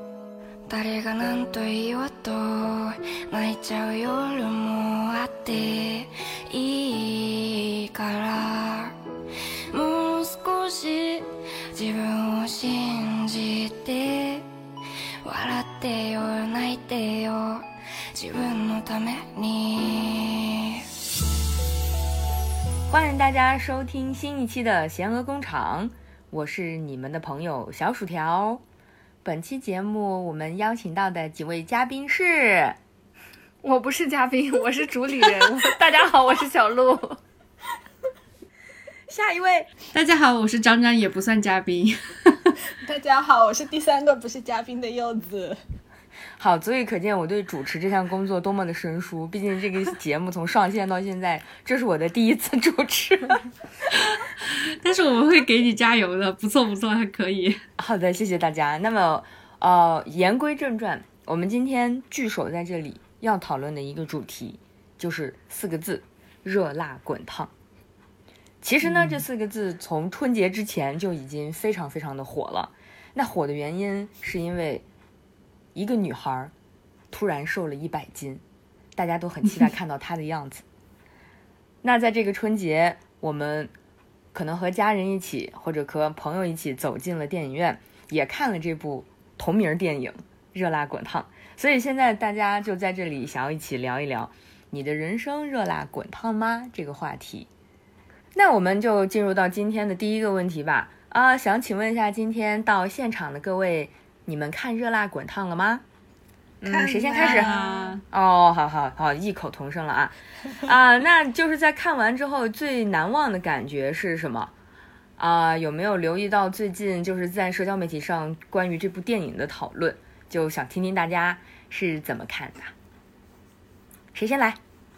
誰が何と言おうと泣いちゃう夜もあっていいから。もう少し自分を信じて。笑ってよ泣いてよ。自分のために。欢迎大家收听新一期的贤鹅工厂，我是你们的朋友小薯条。本期节目我们邀请到的几位嘉宾是，我不是嘉宾，我是主理人。大家好，我是小鹿。下一位，大家好，我是张张，也不算嘉宾。大家好，我是第三个不是嘉宾的柚子。好，足以可见我对主持这项工作多么的生疏。毕竟这个节目从上线到现在，这是我的第一次主持。但是我们会给你加油的，不错不错，还可以。好的，谢谢大家。那么，呃，言归正传，我们今天聚首在这里要讨论的一个主题就是四个字：热辣滚烫。其实呢，这四个字从春节之前就已经非常非常的火了。那火的原因是因为一个女孩突然瘦了一百斤，大家都很期待看到她的样子。那在这个春节，我们可能和家人一起，或者和朋友一起走进了电影院，也看了这部同名电影《热辣滚烫》。所以现在大家就在这里想要一起聊一聊你的人生热辣滚烫吗？这个话题。那我们就进入到今天的第一个问题吧。啊，想请问一下，今天到现场的各位，你们看《热辣滚烫》了吗？嗯，谁先开始？哦，好好好，异口同声了啊 啊！那就是在看完之后最难忘的感觉是什么？啊，有没有留意到最近就是在社交媒体上关于这部电影的讨论？就想听听大家是怎么看的。谁先来？